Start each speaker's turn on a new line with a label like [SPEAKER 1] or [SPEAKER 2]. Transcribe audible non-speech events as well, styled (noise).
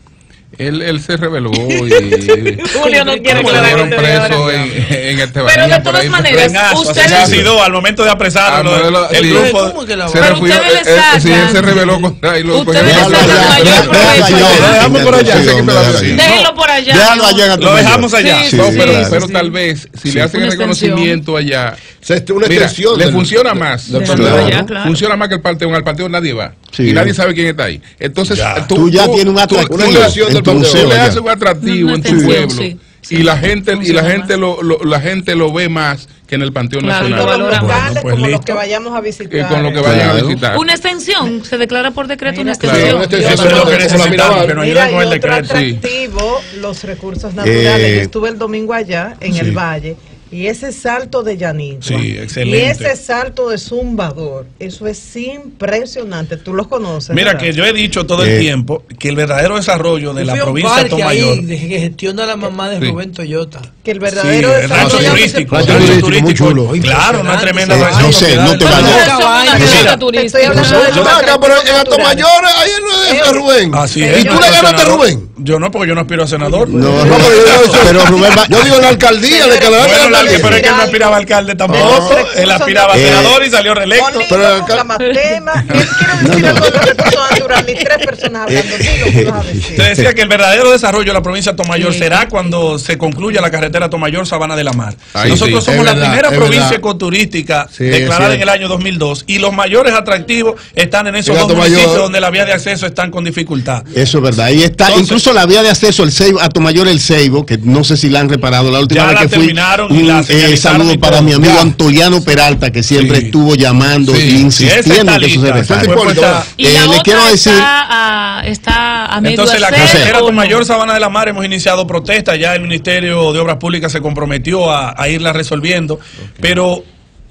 [SPEAKER 1] Él, él se reveló (laughs) y.
[SPEAKER 2] Julio no quiere
[SPEAKER 1] Lo
[SPEAKER 2] aclarar
[SPEAKER 1] fueron
[SPEAKER 2] este
[SPEAKER 1] preso en, en el
[SPEAKER 2] Pero de
[SPEAKER 1] por
[SPEAKER 2] todas
[SPEAKER 1] ahí.
[SPEAKER 2] maneras, ustedes-
[SPEAKER 3] asesinado al momento de
[SPEAKER 1] Ah,
[SPEAKER 3] apresarlo.
[SPEAKER 1] modelo-
[SPEAKER 3] el
[SPEAKER 1] sí.
[SPEAKER 3] grupo.
[SPEAKER 4] ¿Cómo que
[SPEAKER 1] Se
[SPEAKER 2] Pero
[SPEAKER 1] refugió,
[SPEAKER 2] ustedes le
[SPEAKER 1] él- él- sí, él se rebeló contra y lo
[SPEAKER 2] Ustedes.
[SPEAKER 3] Lo dejamos por allá.
[SPEAKER 1] Que lo.
[SPEAKER 2] Déjenlo por allá.
[SPEAKER 5] Déjalo allá en
[SPEAKER 3] Lo dejamos allá.
[SPEAKER 1] Pero, tal vez si le hacen el reconocimiento allá,
[SPEAKER 6] este
[SPEAKER 1] le funciona más. Funciona más que el panteón. Al panteón nadie va. Y nadie sabe quién está ahí. Entonces.
[SPEAKER 5] Tú ya tienes
[SPEAKER 6] una extensión
[SPEAKER 5] museo
[SPEAKER 1] tú le haces un atractivo en tu pueblo
[SPEAKER 2] sí.
[SPEAKER 1] y la gente y la gente lo, lo- la gente lo ve más que en el panteón
[SPEAKER 2] Claro,
[SPEAKER 1] nacional
[SPEAKER 2] lo
[SPEAKER 3] Bueno, pues
[SPEAKER 7] como los
[SPEAKER 3] listo.
[SPEAKER 7] que vayamos a visitar.
[SPEAKER 1] que con lo que vayan a
[SPEAKER 5] Claro.
[SPEAKER 1] visitar.
[SPEAKER 2] Una extensión, se declara por decreto una
[SPEAKER 7] Claro.
[SPEAKER 2] extensión.
[SPEAKER 6] Una
[SPEAKER 3] Eso es lo que necesitamos, que nos ayuden con el decreto.
[SPEAKER 1] Sí.
[SPEAKER 7] atractivo, los recursos naturales.
[SPEAKER 5] Eh,
[SPEAKER 7] Yo estuve el domingo allá, en el Valle, y ese salto de llanito.
[SPEAKER 3] Sí, excelente.
[SPEAKER 7] Y ese salto de zumbador, eso es impresionante. Tú los conoces.
[SPEAKER 3] Mira
[SPEAKER 7] ¿verdad?
[SPEAKER 3] que yo he dicho todo el
[SPEAKER 5] Eh,
[SPEAKER 3] tiempo que el verdadero desarrollo de
[SPEAKER 4] Yo
[SPEAKER 3] la provincia de Tomayor
[SPEAKER 4] ahí que gestiona la mamá de
[SPEAKER 1] Sí.
[SPEAKER 4] Rubén Toyota.
[SPEAKER 7] Que el
[SPEAKER 3] Sí,
[SPEAKER 7] verdadero
[SPEAKER 3] el rancho
[SPEAKER 7] desarrollo-
[SPEAKER 3] turístico,
[SPEAKER 6] Rancho
[SPEAKER 3] rancho
[SPEAKER 6] turístico,
[SPEAKER 3] turístico,
[SPEAKER 6] muy chulo.
[SPEAKER 3] Claro, una tremenda rancho
[SPEAKER 5] yo sé, no te vayas.
[SPEAKER 7] Te estoy hablando de
[SPEAKER 6] acá, pero en Atomayor, ahí no es de Rubén.
[SPEAKER 3] Así
[SPEAKER 6] ¿Y
[SPEAKER 3] es.
[SPEAKER 6] tú le ganaste a Rubén?
[SPEAKER 3] Yo no, porque yo no aspiro a senador.
[SPEAKER 5] No,
[SPEAKER 6] No, pero
[SPEAKER 5] Rubén (laughs) va-
[SPEAKER 6] yo digo en la alcaldía, de que
[SPEAKER 3] la-
[SPEAKER 6] a Rubén.
[SPEAKER 3] pero es que él no aspiraba a alcalde tampoco. Él aspiraba a
[SPEAKER 5] Eh,
[SPEAKER 3] senador y salió reelecto.
[SPEAKER 7] Bonito,
[SPEAKER 6] Pero acá-
[SPEAKER 7] Camatema. Él quiere decir algo de los recursos naturales. Y tres personas hablando. Dilo, ¿qué vas a decir?
[SPEAKER 3] Te decía que el verdadero desarrollo de la provincia de Tomayor será cuando se concluya la carretera Tomayor Sabana de la Mar.
[SPEAKER 1] Ahí
[SPEAKER 3] Nosotros
[SPEAKER 1] sí.
[SPEAKER 3] somos la
[SPEAKER 6] verdad,
[SPEAKER 3] primera provincia
[SPEAKER 6] verdad.
[SPEAKER 3] ecoturística declarada en el año 2002 y los mayores atractivos están en esos dos municipios donde la vía de acceso están con dificultad.
[SPEAKER 5] Eso es verdad. Ahí está.
[SPEAKER 3] Entonces-
[SPEAKER 5] Incluso la vía de acceso al Seibo, a Tomayor el Seibo, que no sé si la han reparado la última
[SPEAKER 3] Ya
[SPEAKER 5] vez
[SPEAKER 3] la
[SPEAKER 5] que fui. Un, eh,
[SPEAKER 3] señalizaron
[SPEAKER 5] saludo para mi amigo
[SPEAKER 6] Ya.
[SPEAKER 5] Antoliano Peralta, que siempre
[SPEAKER 3] Sí.
[SPEAKER 5] estuvo llamando
[SPEAKER 1] Sí,
[SPEAKER 5] e insistiendo en que eso se
[SPEAKER 2] Y
[SPEAKER 5] Eh, le
[SPEAKER 2] otra
[SPEAKER 5] quiero decir-
[SPEAKER 2] está, a, está a medio
[SPEAKER 3] Entonces, la carretera
[SPEAKER 2] ¿o no?
[SPEAKER 3] Tomayor Sabana de la Mar hemos iniciado protestas, ya el Ministerio de Obras Públicas se comprometió a, a irla resolviendo, pero